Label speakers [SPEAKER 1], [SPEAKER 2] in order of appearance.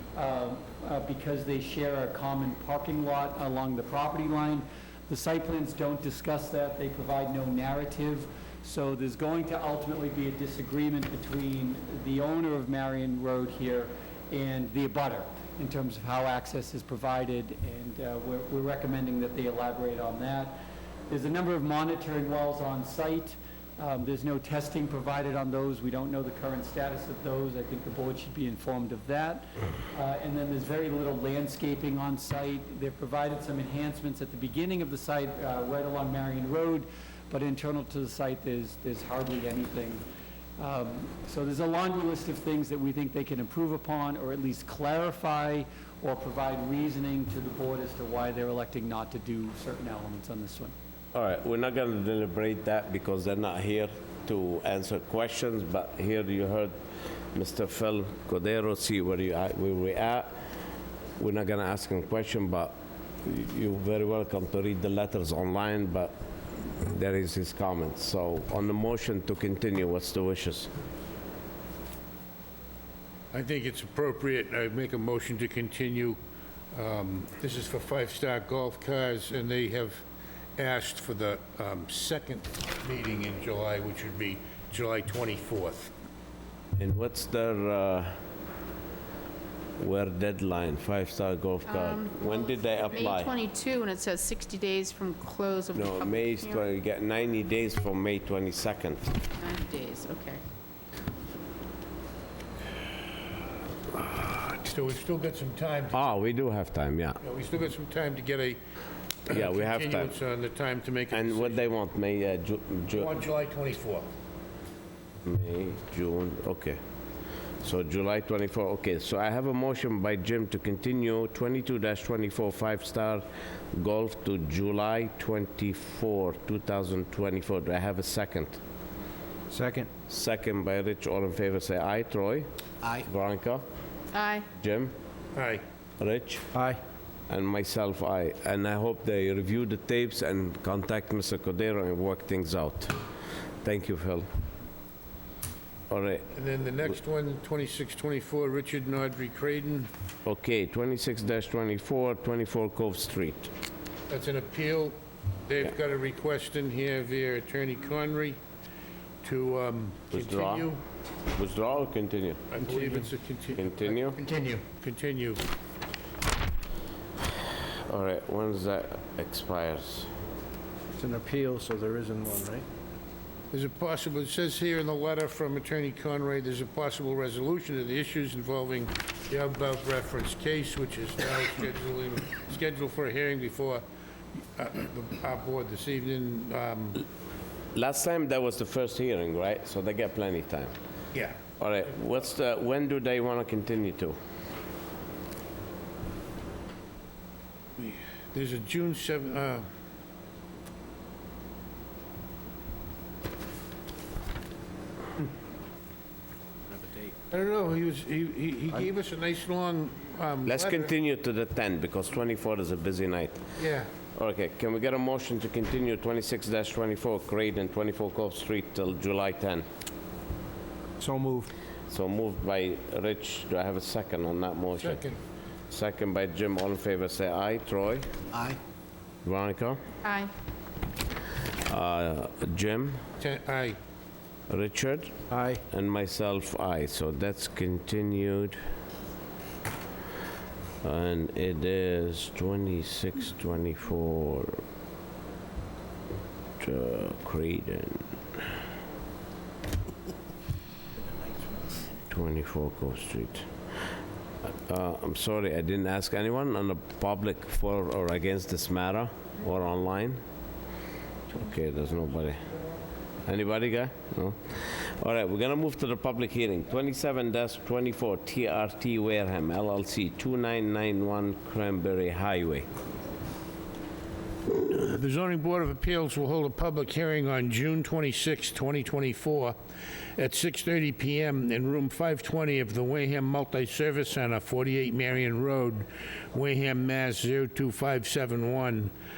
[SPEAKER 1] um, uh, because they share a common parking lot along the property line. The site plans don't discuss that, they provide no narrative, so there's going to ultimately be a disagreement between the owner of Marion Road here and the abutter in terms of how access is provided, and uh, we're we're recommending that they elaborate on that. There's a number of monitoring wells on site. Um, There's no testing provided on those. We don't know the current status of those. I think the board should be informed of that. Uh, And then there's very little landscaping on site. They've provided some enhancements at the beginning of the site, uh, right along Marion Road, but internal to the site, there's, there's hardly anything. Um, So there's a laundry list of things that we think they can improve upon, or at least clarify, or provide reasoning to the board as to why they're electing not to do certain elements on this one.
[SPEAKER 2] All right, we're not going to deliberate that because they're not here to answer questions, but here you heard Mr. Phil Cordero, see where you at, where we at. We're not going to ask him question, but y- you're very welcome to read the letters online, but there is his comments. So on the motion to continue, what's the wishes?
[SPEAKER 3] I think it's appropriate, I make a motion to continue. Um, This is for Five Star Golf Cars, and they have asked for the um, second meeting in July, which would be July 24th.
[SPEAKER 2] And what's their, uh, where deadline, Five Star Golf Card? When did they apply?
[SPEAKER 4] May 22, and it says 60 days from close of
[SPEAKER 2] No,
[SPEAKER 4] public
[SPEAKER 2] May,
[SPEAKER 4] hearing.
[SPEAKER 2] 20 you get 90 days from May 22nd.
[SPEAKER 4] 90 days, okay.
[SPEAKER 3] So we've still got some time, to-
[SPEAKER 2] Ah, we do have time, yeah.
[SPEAKER 3] you know, we've still got some time to get a uh,
[SPEAKER 2] Yeah, we have time.
[SPEAKER 3] continuance on the time to make a
[SPEAKER 2] And
[SPEAKER 3] decision.
[SPEAKER 2] what they want, May, uh, Ju- Ju-
[SPEAKER 3] On July 24th.
[SPEAKER 2] May, June, okay. So July 24, okay, so I have a motion by Jim to continue 22-24 five-star golf to July 24, 2024. Do I have a second?
[SPEAKER 5] Second.
[SPEAKER 2] Second by Rich, all in favor, say aye. Troy?
[SPEAKER 5] Aye.
[SPEAKER 2] Veronica?
[SPEAKER 4] Aye.
[SPEAKER 2] Jim?
[SPEAKER 3] Aye.
[SPEAKER 2] Rich?
[SPEAKER 5] Aye.
[SPEAKER 2] and myself, I. And I hope they review the tapes and contact Mr. Cordero and work things out. Thank you, Phil. All right,
[SPEAKER 3] And then the next one, 2624, Richard and Audrey Creighton.
[SPEAKER 2] okay, 26-24, 24 Cove Street.
[SPEAKER 3] That's an appeal. They've got a request in here via Attorney Conry to um,
[SPEAKER 2] Withdraw.
[SPEAKER 3] continue.
[SPEAKER 2] Withdraw or continue?
[SPEAKER 3] I believe it's a continue.
[SPEAKER 2] Continue?
[SPEAKER 3] Continue. Continue.
[SPEAKER 2] All right, when does that expires?
[SPEAKER 5] It's an appeal, so there isn't one, right?
[SPEAKER 3] There's a possible, it says here in the letter from Attorney Conry, there's a possible resolution of the issues involving the above referenced case, which is now scheduling, scheduled for a hearing before uh, the- our board this evening. Um,
[SPEAKER 2] Last time, that was the first hearing, right? So they get plenty of time.
[SPEAKER 3] Yeah.
[SPEAKER 2] All right, what's the, when do they want to continue to?
[SPEAKER 3] There's a June 7, uh, I don't know, he was, he, he he gave us a nice long, um,
[SPEAKER 2] Let's
[SPEAKER 3] letter.
[SPEAKER 2] continue to the 10, because 24 is a busy night.
[SPEAKER 3] Yeah,
[SPEAKER 2] Okay, can we get a motion to continue 26-24 Creighton, 24 Cove Street till July 10?
[SPEAKER 5] So moved.
[SPEAKER 2] So moved by Rich, do I have a second on that motion?
[SPEAKER 3] second.
[SPEAKER 2] Second by Jim, all in favor, say aye. Troy?
[SPEAKER 5] Aye.
[SPEAKER 2] Veronica?
[SPEAKER 4] Aye.
[SPEAKER 2] Uh, Jim?
[SPEAKER 3] Ten- Aye.
[SPEAKER 2] Richard?
[SPEAKER 5] Aye.
[SPEAKER 2] And myself, aye. So that's continued. And it is 2624 to Creedon. 24 Cove Street. Uh, I'm sorry, I didn't ask anyone on the public for or against this matter or online. Okay, there's nobody. Anybody guy? No? All right, we're gonna move to the public hearing. 27-24 TRT Wareham LLC, 2991 Cranberry Highway.
[SPEAKER 3] The zoning board of appeals will hold a public hearing on June 26, 2024, at 6:30 PM in room 520 of the Wareham Multi-Service Center, 48 Marion Road, Wareham, Mass. 02571,